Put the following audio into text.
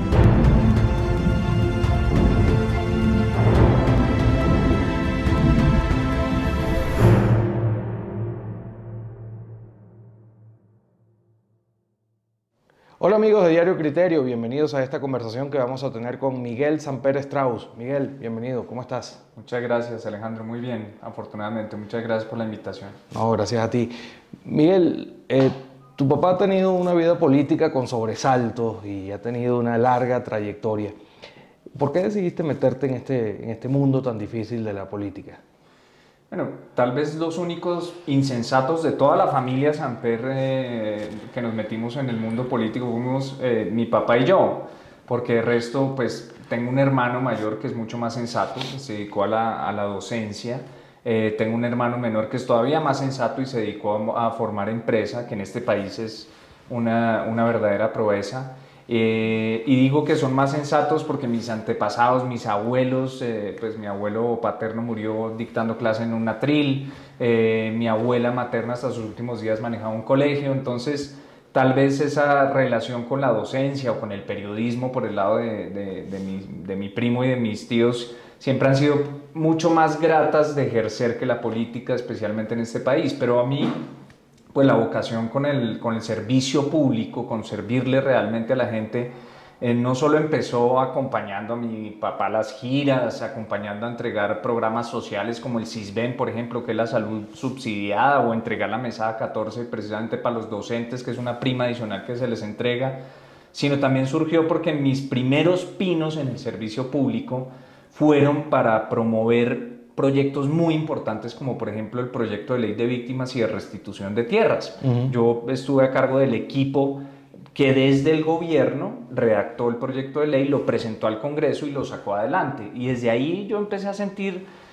Hola amigos de Diario Criterio, bienvenidos a esta conversación que vamos a tener con Miguel Samper Strauss. Miguel, bienvenido, ¿cómo estás? Muchas gracias Alejandro, muy bien, afortunadamente, muchas gracias por la invitación. No, gracias a ti. Miguel, eh, tu papá ha tenido una vida política con sobresaltos y ha tenido una larga trayectoria. ¿Por qué decidiste meterte en este, en este mundo tan difícil de la política? Bueno, tal vez los únicos insensatos de toda la familia Samper eh, que nos metimos en el mundo político fuimos eh, mi papá y yo, porque el resto, pues tengo un hermano mayor que es mucho más sensato, que se dedicó a la, docencia, eh, tengo un hermano menor que es todavía más sensato y se dedicó a, formar empresa, que en este país es una verdadera proeza. Eh, y digo que son más sensatos porque mis antepasados, mis abuelos, eh, pues mi abuelo paterno murió dictando clase en un atril, eh, mi abuela materna hasta sus últimos días manejaba un colegio, entonces tal vez esa relación con la docencia o con el periodismo por el lado de, de, mi, de mi primo y de mis tíos siempre han sido mucho más gratas de ejercer que la política, especialmente en este país, pero a mí pues la vocación con el, con el servicio público, con servirle realmente a la gente, eh, no solo empezó acompañando a mi papá las giras, acompañando a entregar programas sociales como el CISBEN, por ejemplo, que es la salud subsidiada, o entregar la mesada 14 precisamente para los docentes, que es una prima adicional que se les entrega, sino también surgió porque mis primeros pinos en el servicio público fueron para promover proyectos muy importantes como por ejemplo el proyecto de ley de víctimas y de restitución de tierras. Yo estuve a cargo del equipo que desde el gobierno redactó el proyecto de ley, lo presentó al Congreso y lo sacó adelante. Y desde ahí yo empecé a sentir